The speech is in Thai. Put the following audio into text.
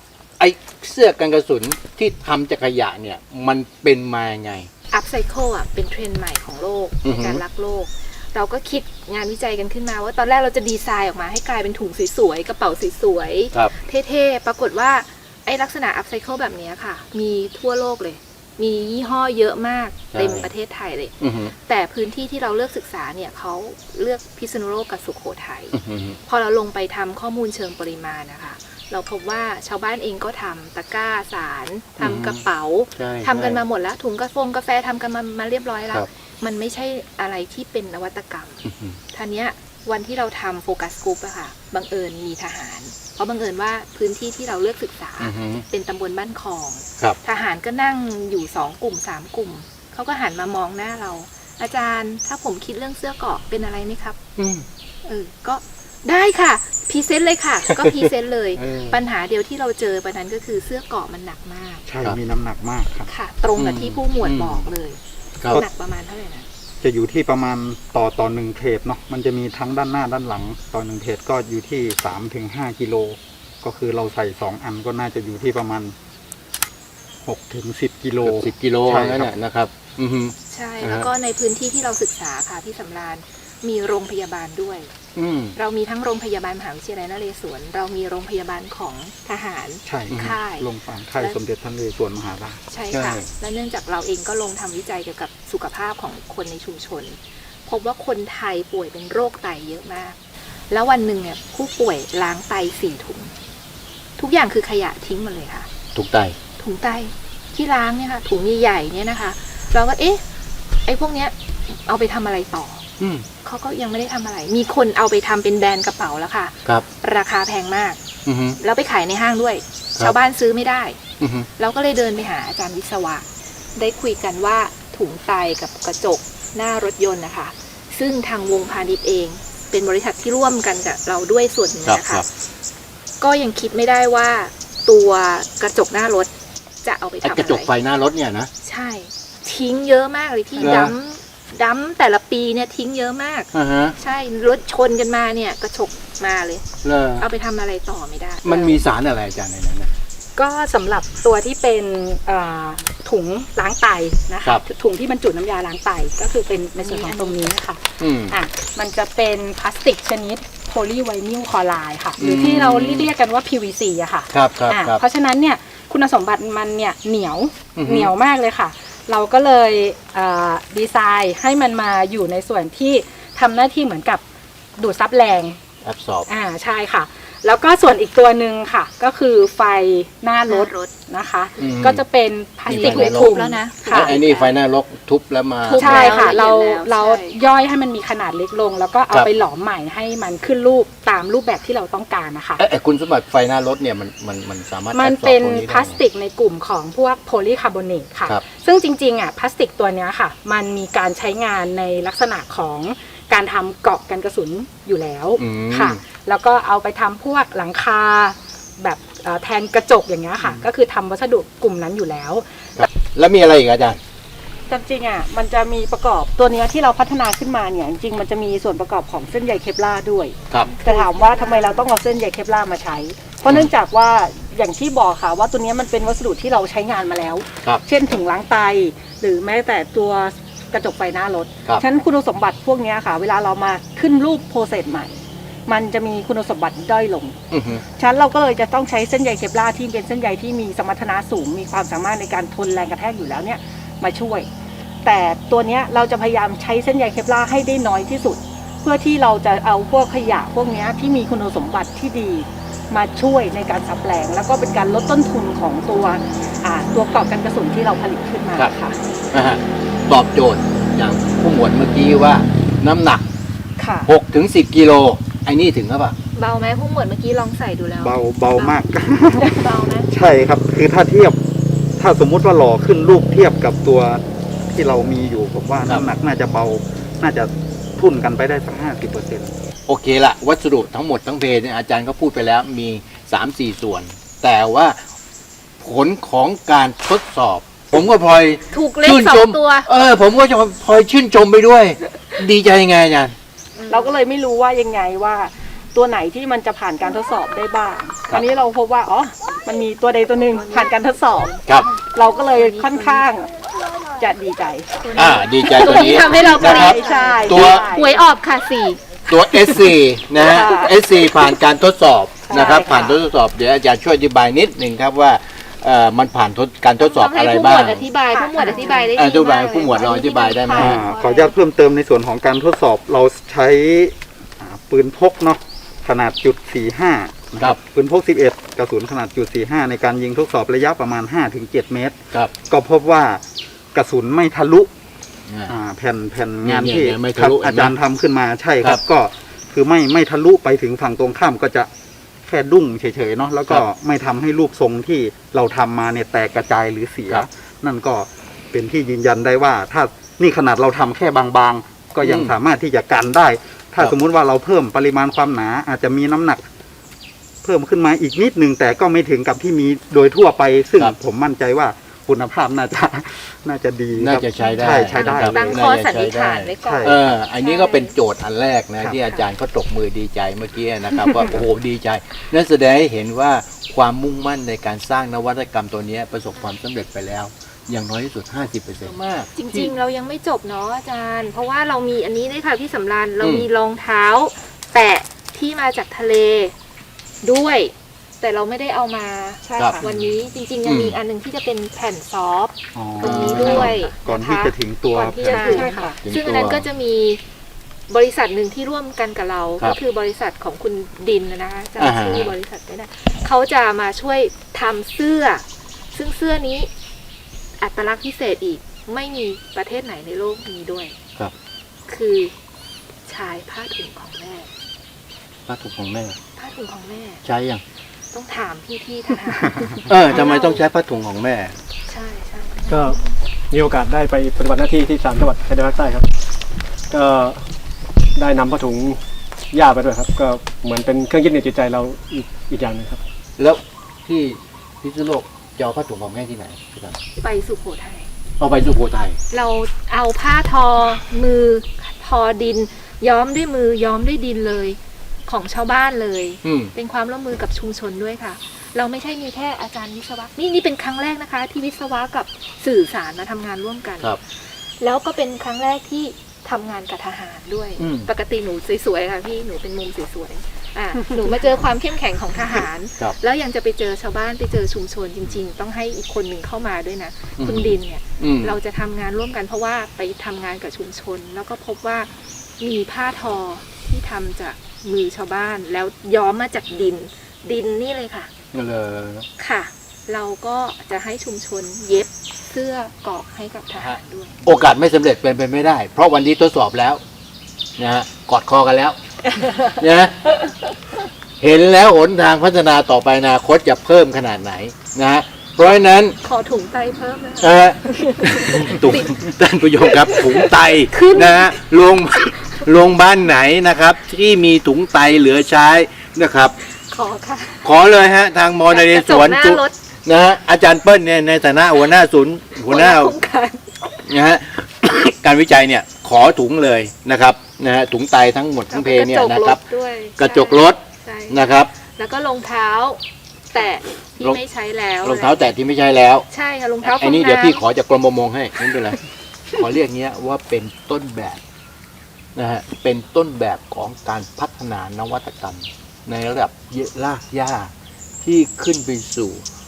ไอเสื้อกันกระสุนที่ทำจากขยะเนี่ยมันเป็นมายังไง อัพไซเคิลอะเป็นเทรนด์ใหม่ของโลกอือฮึ การรักโลก เราก็คิดงานวิจัยกันขึ้นมาว่าตอนแรกเราจะดีไซน์ออกมาให้กลายเป็นถุงสวยๆ กระเป๋าสวยครับ ๆเท่ๆ ปรากฏว่าไอ้ลักษณะอัพไซเคิลแบบเนี้ยค่ะ มีทั่วโลกเลย มียี่ห้อเยอะมากใช่เต็มประเทศไทยเลยอือฮึแต่พื้นที่ที่เราเลือกศึกษาเนี่ยเขาเลือกพิษณุโลกกับสุโขทัยอือฮึพอเราลงไปทำข้อมูลเชิงปริมาณนะคะ เราพบว่าชาวบ้านเองก็ทำตะกร้าสารทำกระเป๋าใช่ทำกันมาหมดแล้ว ถุงกาแฟกาแฟทำกันมามาเรียบร้อยแล้ควรับมันไม่ใช่อะไรที่เป็นนวัตกรรมอือฮึท่านี้ยวันที่เราทำโฟกัสกลุ่มอะค่ะบังเอิญมีทหาร เพราะบังเอิญว่าพื้นที่ที่เราเลือกศึกษา อือฮึเป็นตำบลบ้านคลอง ครับทหารก็นั่งอยู่สองกลุ่มสามกลุ่ม เขาก็หันมามองหน้าเรา อาจารย์ถ้าผมคิดเรื่องเสื้อเกราะเป็นอะไรไหมครับ อืมเออ ก็ได้ค่ะพรีเซนต์เลยค่ะ ก็พรีเซนต์เลย เออปัญหาเดียวที่เราเจอปัญนั้นก็คือเสื้อเกราะมันหนักมาก ใช่ครับมีน้ำหนักมากครับ ค่ะ ตรงกับอืมที่ผู้หมวดอืมบอกเลย ครับ หนักประมาณเท่าไหร่นะ จะอยู่ที่ประมาณต่อต่อหนึ่งเทรดเนาะมันจะมีทั้งด้านหน้าด้านหลัง ต่อหนึ่งเทรดก็อยู่ที่สามถึงห้ากิโลก็คือเราใส่สองอันก็น่าจะอยู่ที่ประมาณหกถึงสิบกิโลสิบกิโลใช่นั่นครัแหบละนะครับ อือฮึ ใช่อ่าฮะแล้วก็ในพื้นที่ที่เราศึกษาค่ะที่สำราญมีโรงพยาบาลด้วย อืม เรามีทั้งโรงพยาบาลมหาวิทยาลัยนเรศวรเรามีโรงพยาบาลของทหารใช่อืมค่าย ลงฟางค่ายสมเด็จพระนเรศวรมหาราช ใช่ใช่ค่ะและเนื่องจากเราเองก็ลงทำวิจัยเกี่ยวกับสุขภาพของคนในชุมชน พบว่าคนไทยป่วยเป็นโรคไตเยอะมาก แล้ววันหนึ่งเนี่ยผู้ป่วยล้างไตสี่ถุง ทุกอย่างคือขยะทิ้งหมดเลยค่ะ ถูกใจถุงไตที่ล้างเนี่ยค่ะถุงใหญ่ๆเนี่ยนะคะ เราก็เอ๊ะไอ้พวกเนี้ยเอาไปทำอะไรต่ออืม เขาก็ยังไม่ได้ทำอะไร มีคนเอาไปทำเป็นแบรนด์กระเป๋าแล้วค่ะครับราคาแพงมากอือฮึแล้วไปขายในห้างด้วยครับชาวบ้านซื้อไม่ได้อือฮึเราก็เลยเดินไปหาอาจารย์วิศวะ ได้คุยกันว่าถุงไตกับกระจกหน้ารถยนต์นะคะ ซึ่งทางวงพาณิชย์เอง เป็นบริษัทที่ร่วมกันกับเราด้วยส่วนหนึ่งครับนะครัคะบก็ยังคิดไม่ได้ว่าตัวกระจกหน้ารถจะเอาไปไอ้ทำกระจกอะไฟไรหน้ารถเนี่ยนะ ใช่ ทิ้งเยอะมากเลยที่เหรอดัม ดัมแต่ละปีเนี่ยทิ้งเยอะมาก อ่าฮะใช่รถชนกันมาเนี่ยกระจกมาเลย เลอเอาไปทำอะไรต่อไม่ได้มันมีสารอะไรอาจารย์ในนั้นนะก็สำหรับตัวที่เป็นเอ่อถุงล้างไตนะครัคะบ ถุงที่บรรจุน้ำยาล้างไตก็คือเป็นในส่วนของตรงนี้ค่ะอืม อะมันจะเป็นพลาสติกชนิด โพลีไวนิลคลอไรด์ค่ะ หรืออมที่เราเรียกกันว่า PVC อะค่ะครับครับอะครับ เพราะฉะนั้นเนี่ยคุณสมบัติมันเนี่ยเหนียวอือฮึ เหนียวมากเลยค่ะ เราก็เลยเอ่อดีไซน์ให้มันมาอยู่ในส่วนที่ทำหน้าที่เหมือนกับดูดซับแรง แอบสอบ อ่าใช่ค่ะ แล้วก็ส่วนอีกตัวหนึ่งค่ะ ก็คือไฟหน้ารถรถ นะคะ อืม ก็จะเป็นพลาสติกมีไฟในหน้ารถถุงแล้วนะ ค่ะ ไอ้นี่ไฟหน้ารถทุบแล้วมา ทุบ ใช่ค่ะแล้เราวละเอียดแล้ว เราใช่ย่อยให้มันมีขนาดเล็กลง แล้วก็เอาครับ ไปหลอมใหม่ให้มันขึ้นรูปตามรูปแบบที่เราต้องการนะคะ เอ้ยไอ้คุณสมบัติไฟหน้ารถเนี่ยมันมันมันสามารถมันแอบสอบเป็นพวกได้พลาสติกในกลุ่มของพวกโพลีคาร์บอเนตค่ะ ครับ ซึ่งจริงๆอะพลาสติกตัวเนี้ยค่ะ มันมีการใช้งานในลักษณะของการทำเกราะกันกระสุนอยู่แล้วอืมค่ะ แล้วก็เอาไปทำพวกหลังคาแบบเอ่อแทนกระจกอย่างเงี้ยค่ะ ก็คือทำวัสดุกลุ่มนั้นอยู่แล้ว แล้วมีอะไรอีกอาจารย์จริงๆอะมันจะมีประกอบตัวเนี้ยที่เราพัฒนาขึ้นมาเนี่ยจริงๆมันจะมีส่วนประกอบของเส้นใยเคปลาร์ด้วยครับแต่ถามว่าทำไมเราต้องเอาเส้นใยเคปลาร์มาใช้ เพราะเนื่องจากว่าอย่างที่บอกค่ะว่าตัวเนี้ยมันเป็นวัสดุที่เราใช้งานมาแล้วครับเช่นถุงล้างไต หรือแม้แต่ตัวกระจกไฟหน้ารถครับฉะนั้นคุณสมบัติพวกเนี้ยค่ะ เวลาเรามาขึ้นรูปโปรเซสใหม่ มันจะมีคุณสมบัติด้อยลงอือฮึฉะนั้นเราก็เลยจะต้องใช้เส้นใยเคปลาร์ที่เป็นเส้นใยที่มีสมรรถนะสูง มีความสามารถในการทนแรงกระแทกอยู่แล้วเนี่ยมาช่วย แต่ตัวเนี้ยเราจะพยายามใช้เส้นใยเคปลาร์ให้ได้น้อยที่สุด เพื่อที่เราจะเอาพวกขยะพวกเนี้ยที่มีคุณสมบัติที่ดี มาช่วยในการสับแปลง แล้วก็เป็นการลดต้นทุนของตัวอ่าตัวกรอบกันกระสุนที่เราผลิตขึ้นมาครับ ค่ะนะฮะตอบโจทย์อย่างผู้หมวดเมื่อกี้ว่าน้ำหนักค่ะหกถึงสิบกิโล ไอ้นี่ถึงหรือเปล่าเบาไหมผู้หมวดเมื่อกี้ลองใส่ดูแล้ว เบาเบามาก เบาไหมใช่ครับ คือถ้าเทียบ ถ้าสมมุติว่าหล่อขึ้นรูปเทียบกับตัวที่เรามีอยู่ผมว่าครับน้ำหนักน่าจะเบา น่าจะทุ่นกันไปได้สักห้าสิบเปอร์เซ็นต์โอเคละวัสดุทั้งหมดทั้งเพจเนี่ยอาจารย์ก็พูดไปแล้วมี3 4ส่วน แต่ว่าผลของการทดสอบ ผมก็พลอยถูกเลขชื่นสอชงมตัว เออ ผมก็จะพลอยชื่นชมไปด้วย ดีใจยังไงอาจารย์ เราก็เลยไม่รู้ว่ายังไงว่าตัวไหนที่มันจะผ่านการทดสอบได้บ้างครับอันนี้เราพบว่าอ๋อ มันมีตัวใดตัวหนึ่งผ่านการทดสอบ ครับ เราก็เลยค่อนข้างจะดีใจ อ่า ดีใจตัวนี้ตัวนี้ทำให้เรานะครับใช่ตัวใช่หวยออกค่ะสี่ตัว S4 นะฮะ ค่ะ S4 ผ่านการทดสอบนะครับ ใช่ค่ะ ผ่านทดสอบ เดี๋ยวอาจารย์ช่วยอธิบายนิดหนึ่งครับว่า เอ่อมันผ่านทดการทดสอบต้งให้อะไรผู้หมบ้าวงดอธิบายผู้หมวดอธิบายได้เออดีอธิบายมากเลยผู้หมวดเราอธิบายได้ไหม อ่าขออนุญาตเพิ่มเติมในส่วนของการทดสอบเราใช้อ่าปืนพกเนาะขนาดจุด45นะครับปืนพก 11 กระสุนขนาดจุด45 ในการยิงทดสอบระยะประมาณ 5-7 เมตร ครับก็พบว่ากระสุนไม่ทะลุอ่า อ่าแผ่นแผ่นงานเนี่ยที่เนี่ยไม่ทะลุครับอาจารย์ทำขึ้นมาใช่คครัรับบ ก็คือไม่ไม่ทะลุไปถึงฝั่งตรงข้ามก็จะแค่ดุ้งเฉยๆเนาะแล้วก็ครับไม่ทำให้รูปทรงที่เราทำมาเนี่ยแตกกระจายหรือเสีย ครับนั่นก็เป็นที่ยืนยันได้ว่า ถ้านี่ขนาดเราทำแค่บางๆ ก็ยังอืมสามารถที่จะกันได้ ถ้าครับ สมมุติว่าเราเพิ่มปริมาณความหนา อาจจะมีน้ำหนัก เพิ่มขึ้นมาอีกนิดหนึ่งแต่ก็ไม่ถึงกับที่มีโดยทั่วไป ซึ่งครับผมมั่นใจว่า คุณภาพน่าจะน่าจะดีน่าครับจะใช้ได้ใช่ใช้ได้ครับเลตั้งยข้อสันนิษฐานไว้ก่อนใช่เออ อันนี้ก็เป็นโจทย์อันแรกนะครับ ที่อาจารย์เขาตกมือดีใจเมื่อกี้นะครับ ว่าโอ้โหดีใจ นั่นแสดงให้เห็นว่าความมุ่งมั่นในการสร้างนวัตกรรมตัวเนี้ยประสบความสำเร็จไปแล้ว อย่างน้อยที่สุด 50%มาก จริงๆ เรายังไม่จบเนาะอาจารย์ เพราะว่าเรามีอันนี้ด้วยค่ะพี่สำรานเรามีรองเท้า แตะที่มาจากทะเลด้วย แต่เราไม่ได้เอามาใช่ครับค่ะ วันนี้จริงๆยังมีอืมอีกอันหนึ่งที่จะเป็นแผ่นซอฟต์อ๋อตรงนี้ด้วยก่อนที่จะถึงตัวก่อนที่จะถึงใช่ค่ะถึงซึ่งตัอันวนั้นก็จะมีบริษัทหนึ่งที่ร่วมกันกับเราครับก็คือบริษัทของคุณดินนะคะอ่าฮะจำชื่อบริษัทไม่ได้เขาจะมาช่วยทำเสื้อ ซึ่งเสื้อนี้อัตลักษณ์พิเศษอีกไม่มีประเทศไหนในโลกมีด้วยครับ คือชายผ้าถุงของแม่ผ้าถุงของแม่ผ้าถุงของแม่ใช้ยัง ต้องถามพี่ที่ทหารเออทำไมต้องใช้ผ้าถุงของแม่ ใช่ใช่ก็มีโอกาสได้ไปปฏิบัติหน้าที่ที่สามจังหวัดชายแดนภาคใต้ครับ ก็ได้นำผ้าถุงย่าไปด้วยครับ ก็เหมือนเป็นเครื่องยึดเหนี่ยวจิตใจเราอีกอีกอย่างหนึงครับ แล้วที่พิษณุโลกจะเอาผ้าถุงของแม่ที่ไหนครับไปสุโขทัย เอาไปสุโขทัยเราเอาผ้าทอมือทอดิน ย้อมด้วยมือย้อมด้วยดินเลย ของชาวบ้านเลยอืมเป็นความร่วมมือกับชุมชนด้วยค่ะ เราไม่ใช่มีแค่อาจารย์วิศวะนี่นี่เป็นครั้งแรกนะคะ ที่วิศวะกับสื่อสารมาทำงานร่วมกันครับ แล้วก็เป็นครั้งแรกที่ทำงานกับทหารด้วยอืมปกติหนูสวยๆค่ะพี่หนูเป็นมุมสวยๆอะหนูมาเจอความเข้มแข็งของทหารครับแล้วยังจะไปเจอชาวบ้านไปเจอชุมชนจริง ๆ ต้องให้อีกคนหนึ่งเข้ามาด้วยนะอืมคุณดินเนี่ยอืมเราจะทำงานร่วมกันเพราะว่าไปทำงานกับชุมชน แล้วก็พบว่ามีผ้าทอ ที่ทำจากมือชาวบ้าน แล้วย้อมมาจากดิน ดินนี่เลยค่ะเลยค่ะ เราก็จะให้ชุมชนเย็บเสื้อกรอกให้กับทหารด้วย โอกาสไม่สำเร็จเป็นไปไม่ได้ เพราะวันนี้ทดสอบแล้วนะฮะกอดคอกันแล้วนะเห็นแล้วหนทางพัฒนาต่อไปอนาคตจะเพิ่มขนาดไหนนะฮะเพราะฉะนั้น ขอถุงไตเพิ่มนะเออตุงท่านผู้ชมครับถุงไตนะฮะ โรงโรงบ้านไหนนะครับ ที่มีถุงไตเหลือใช้นะครับ ขอค่ะ ขอเลยฮะ ทางมอในสวนกระจกหน้ารถนะฮะอาจารย์เปิ้ลเนี่ยในฐานะหัวหน้าศูนย์หัวหน้าโครงการนะฮะการวิจัยเนี่ยขอถุงเลยนะครับนะฮะถุงไตทั้งหมดทั้งเพเนี่ยนะครับกจกถด้วยกระจกรถใช่นะครับ แล้วก็รองเท้า แตะที่รองไม่ใช้แล้วรองเท้าแตะที่ไม่ใช่แล้ว ใช่ค่ะรองเท้าอันนี้ฟงเดี๋ยวพี่ำขอจากกรมประมงให้ไม่เป็นไรขอเรียกเงี้ยว่าเป็นต้นแบบ นะฮะเป็นต้นแบบของการพัฒนานวัตกรรม ในระดับลากย่าที่ขึ้นไปสู่